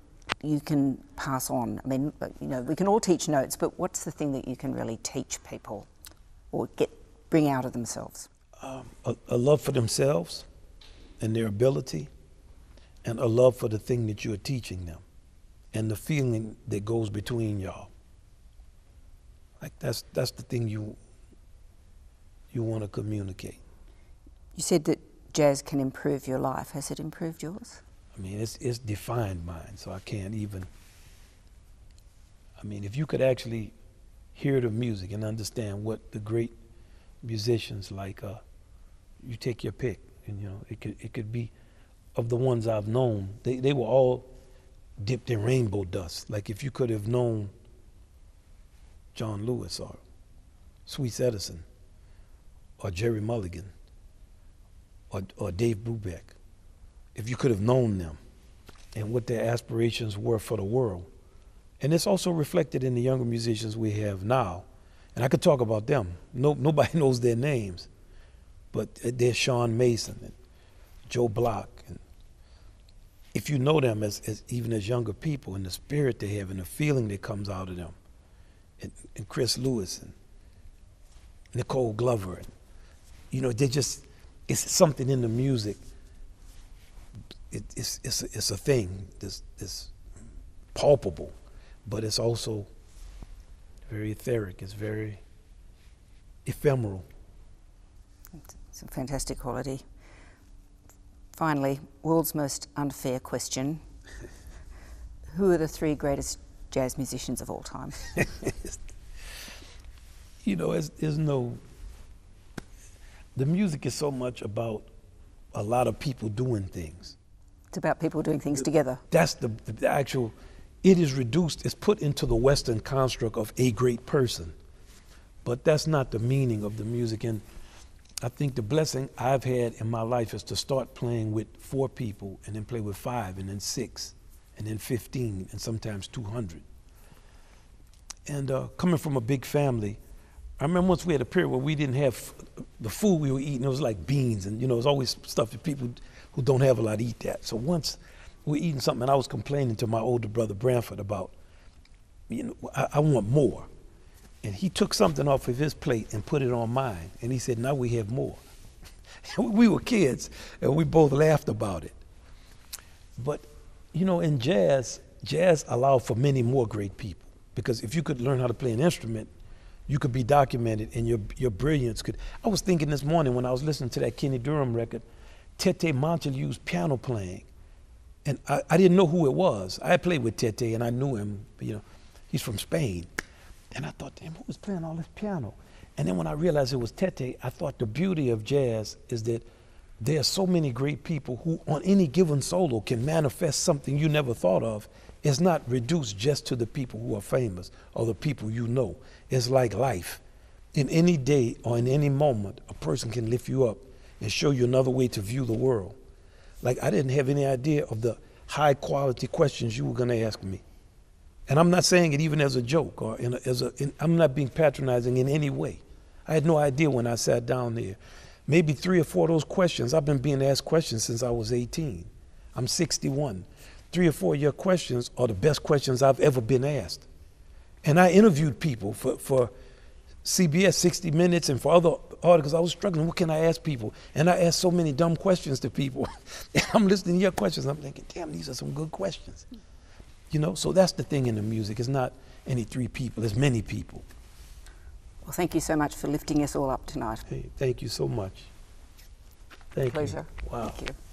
you can pass on? I mean, you know, we can all teach notes, but what's the thing that you can really teach people or get bring out of themselves? Um, a, a love for themselves, and their ability and a love for the thing that you're teaching them and the feeling that goes between y'all. Like that's that's the thing you you want to communicate. You said that jazz can improve your life. Has it improved yours? I mean, it's it's defined mine, so I can't even. I mean, if you could actually hear the music and understand what the great musicians like, uh, you take your pick and you know it could it could be of the ones I've known. They they were all dipped in rainbow dust. Like if you could have known John Lewis or Sweets Edison or Gerry Mulligan or, or Dave Brubeck, if you could have known them and what their aspirations were for the world. And it's also reflected in the younger musicians we have now. And I could talk about them. No, nobody knows their names, but there's Sean Mason and Joe Block. And if you know them as, as even as younger people and the spirit they have and the feeling that comes out of them, and, and Chris Lewis and Nicole Glover, and, you know, they just, it's something in the music. It, it's, it's, a, it's a thing, that's, this palpable, but it's also very etheric, it's very ephemeral. It's a fantastic quality. Finally, world's most unfair question. Who are the three greatest jazz musicians of all time? you know, there's, there's no. The music is so much about a lot of people doing things. It's about people doing things together. That's the, the actual. It is reduced. It's put into the Western construct of a great person, but that's not the meaning of the music. And I think the blessing I've had in my life is to start playing with four people and then play with five and then six and then 15 and sometimes 200. And uh, coming from a big family, I remember once we had a period where we didn't have the food we were eating. It was like beans, and you know, it was always stuff that people who don't have a lot eat that. So once we were eating something, and I was complaining to my older brother Branford about, you know, I, I want more. And he took something off of his plate and put it on mine. And he said, Now we have more. we were kids, and we both laughed about it. But, you know, in jazz, jazz allowed for many more great people. Because if you could learn how to play an instrument, you could be documented and your, your brilliance could. I was thinking this morning when I was listening to that Kenny Dorham record, Tete Montoliu's piano playing. And I, I didn't know who it was. I played with Tete and I knew him, you know, he's from Spain. And I thought, damn, who was playing all this piano? And then when I realized it was Tete, I thought the beauty of jazz is that there are so many great people who, on any given solo, can manifest something you never thought of. It's not reduced just to the people who are famous or the people you know. It's like life. In any day or in any moment, a person can lift you up and show you another way to view the world. Like I didn't have any idea of the high quality questions you were going to ask me. And I'm not saying it even as a joke or in a, as a, in, I'm not being patronizing in any way. I had no idea when I sat down there. Maybe three or four of those questions, I've been being asked questions since I was 18. I'm 61. Three or four of your questions are the best questions I've ever been asked. And I interviewed people for, for CBS 60 Minutes and for other articles. I was struggling. What can I ask people? And I asked so many dumb questions to people. and I'm listening to your questions. I'm thinking, damn, these are some good questions. You know, so that's the thing in the music. It's not any three people, it's many people. Well, thank you so much for lifting us all up tonight. Hey, thank you so much. Thank Pleasure. you. Wow. Thank you.